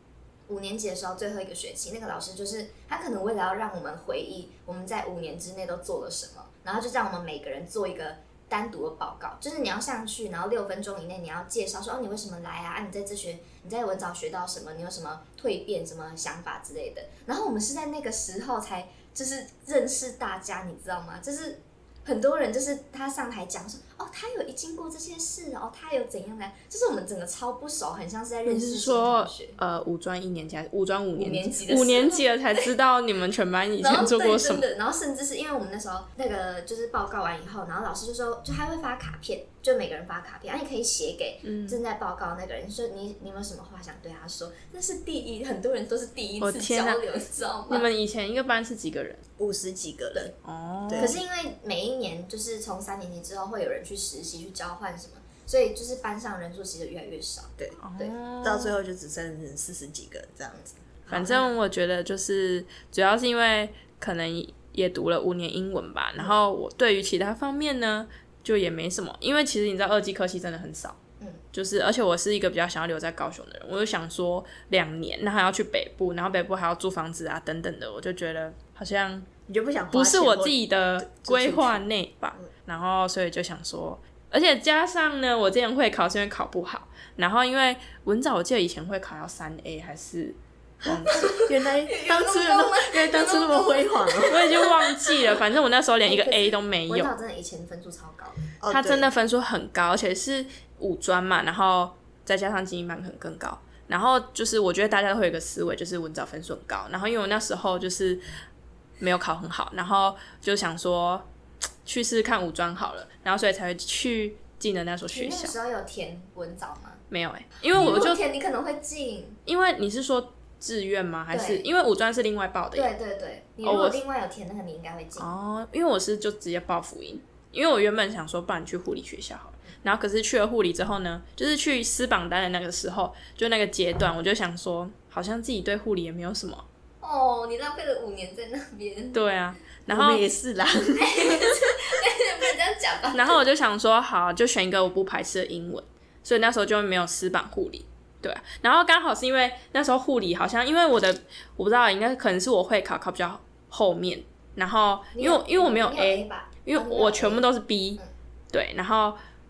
五年级的时候，最后一个学期，那个老师就是他，可能为了要让我们回忆我们在五年之内都做了什么，然后就让我们每个人做一个单独的报告，就是你要上去，然后六分钟以内你要介绍说哦，你为什么来啊？啊，你在这学，你在文藻学到什么？你有什么蜕变、什么想法之类的。然后我们是在那个时候才就是认识大家，你知道吗？就是很多人就是他上台讲说哦，他有经过这些事哦，他有怎样的，就是我们整个超不熟，很像是在认嗯你识是新说同学。呃五专一年级还是五专五五年年级级的时候五年级了才知道你们全班 以然前后做对，过什真么？的，然后甚至是因为我们那时候那个就是报告完以后，然后老师就说，就他会发卡片，就每个人发卡片，啊，你可以写给嗯正在报告那个人，说你你有没有什么话想对他说？那是第一，很多人都是第一我次天哪交流，你知道你吗？们以前一个班是几个人？五十几个人，哦，对可是因为每一年就是从三年级之后会有人去实习去交换什么，所以就是班上人数其实越来越少。对，对哦到最后就只剩四十几个这样子。反正我觉得就是主要是因为可能也读了五年英文吧，然后我对于其他方面呢就也没什么，因为其实你知道二技科系真的很少。嗯就是，而且我是一个比较想要留在高雄的人，我就想说两年，那还要去北部，然后北部还要租房子啊，等等的，我就觉得好像你就不想花不是钱我或自己的规划内吧。然后所以就想说，而且加上呢，我之前会考是因为考不好，然后因为文藻我记得以前会考要三 A 还是忘记原 来当初有有哎那么多那么吗原来当初那么辉煌哦我已经忘记了，反正我那时候连一个 A 都没文有。藻真的以前分数超高的，哦，他真对的分数很高，而且是五专嘛，然后再加上精英班可能更高。然后就是我觉得大家都会有一个思维，就是文藻分数很高。然后因为我那时候就是没有考很好，然后就想说去试试看五专好了，然后所以才会去进的那所你学那个校。时候有填文藻吗？没有哎、因为我如果就填你可能会进，因为你是说志愿吗？还是对因为五专是另外报的耶？对对对，你如哦果我另外有填那个，你应该会进。哦，因为我是就直接报福音，因为我原本想说，不然去护理学校好了。然后可是去了护理之后呢，就是去撕榜单的那个时候，就那个阶段，我就想说，好像自己对护理也没有什么。哦，你浪费了五年在那边， 对啊，然我后们也是啦，不能这样讲吧？然后我就想说，好，就选一个我不排斥的英文，所以那时候就没有私榜护理。对啊、然后刚好是因为那时候护理好像因为我的我不知道，应该可能是我会考考比较后面，然后因为我因为我没有你 A，吧，因为哦你没有我全部 A 都是 B，、嗯对，然后